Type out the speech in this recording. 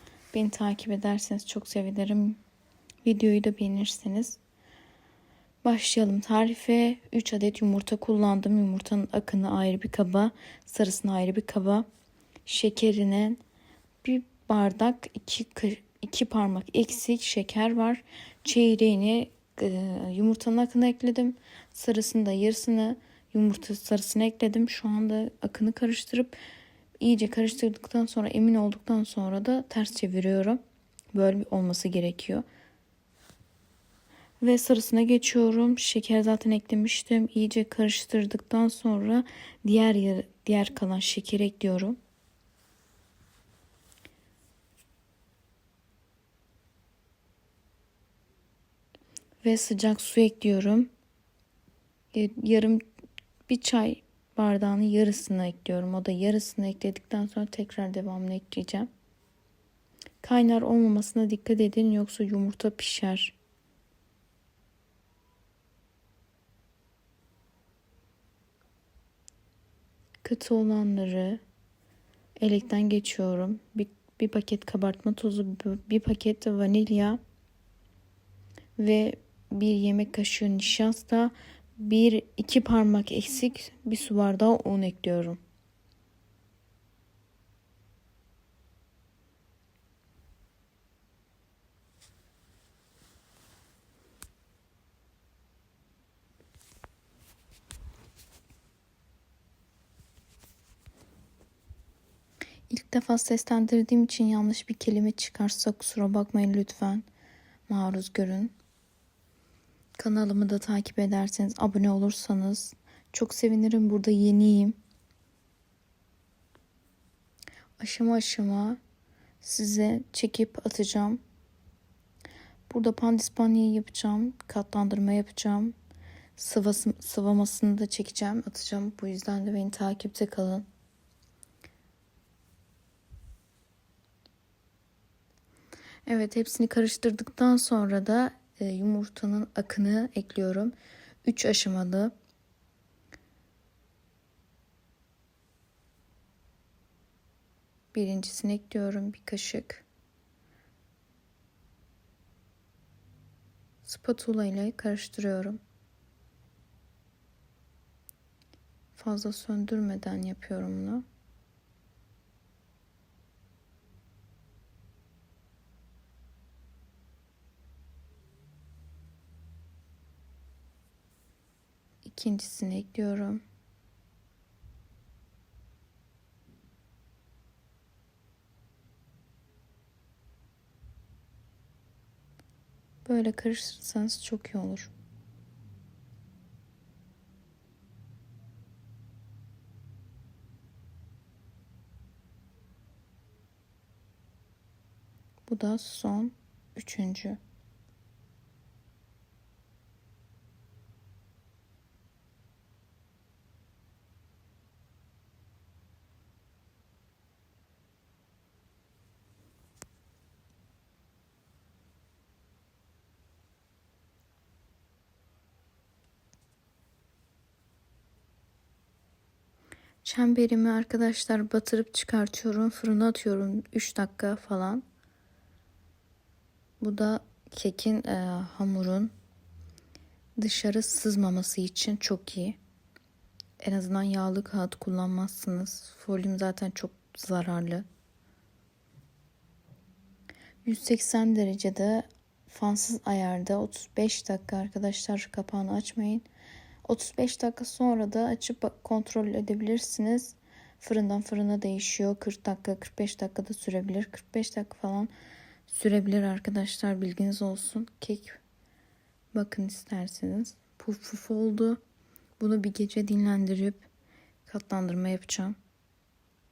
Beni takip ederseniz çok sevinirim. Videoyu da beğenirseniz. Başlayalım tarife. 3 adet yumurta kullandım. Yumurtanın akını ayrı bir kaba, sarısını ayrı bir kaba. Şekerine bir bardak 2 iki parmak eksik şeker var. Çeyreğini e, yumurtanın akını ekledim. Sarısını da yarısını yumurta sarısını ekledim. Şu anda akını karıştırıp iyice karıştırdıktan sonra emin olduktan sonra da ters çeviriyorum. Böyle olması gerekiyor. Ve sarısına geçiyorum. Şeker zaten eklemiştim. İyice karıştırdıktan sonra diğer diğer kalan şekeri ekliyorum. Ve sıcak su ekliyorum. Yarım bir çay bardağının yarısını ekliyorum. O da yarısını ekledikten sonra tekrar devamını ekleyeceğim. Kaynar olmamasına dikkat edin yoksa yumurta pişer. Katı olanları elekten geçiyorum. Bir, bir paket kabartma tozu, bir paket vanilya ve bir yemek kaşığı nişasta, bir iki parmak eksik bir su bardağı un ekliyorum. İlk defa seslendirdiğim için yanlış bir kelime çıkarsa kusura bakmayın lütfen. Maruz görün. Kanalımı da takip ederseniz, abone olursanız çok sevinirim. Burada yeniyim. Aşama aşama size çekip atacağım. Burada pandispanyayı yapacağım. Katlandırma yapacağım. Sıvası, sıvamasını da çekeceğim, atacağım. Bu yüzden de beni takipte kalın. Evet hepsini karıştırdıktan sonra da yumurtanın akını ekliyorum. 3 aşamalı. Birincisini ekliyorum bir kaşık. Spatula ile karıştırıyorum. Fazla söndürmeden yapıyorum bunu. İkincisini ekliyorum. Böyle karıştırırsanız çok iyi olur. Bu da son üçüncü. Çemberimi arkadaşlar batırıp çıkartıyorum. Fırına atıyorum 3 dakika falan. Bu da kekin e, hamurun dışarı sızmaması için çok iyi. En azından yağlı kağıt kullanmazsınız. Folyum zaten çok zararlı. 180 derecede fansız ayarda 35 dakika arkadaşlar kapağını açmayın. 35 dakika sonra da açıp kontrol edebilirsiniz. Fırından fırına değişiyor. 40 dakika 45 dakika da sürebilir. 45 dakika falan sürebilir arkadaşlar bilginiz olsun. Kek bakın isterseniz. Puf puf oldu. Bunu bir gece dinlendirip katlandırma yapacağım.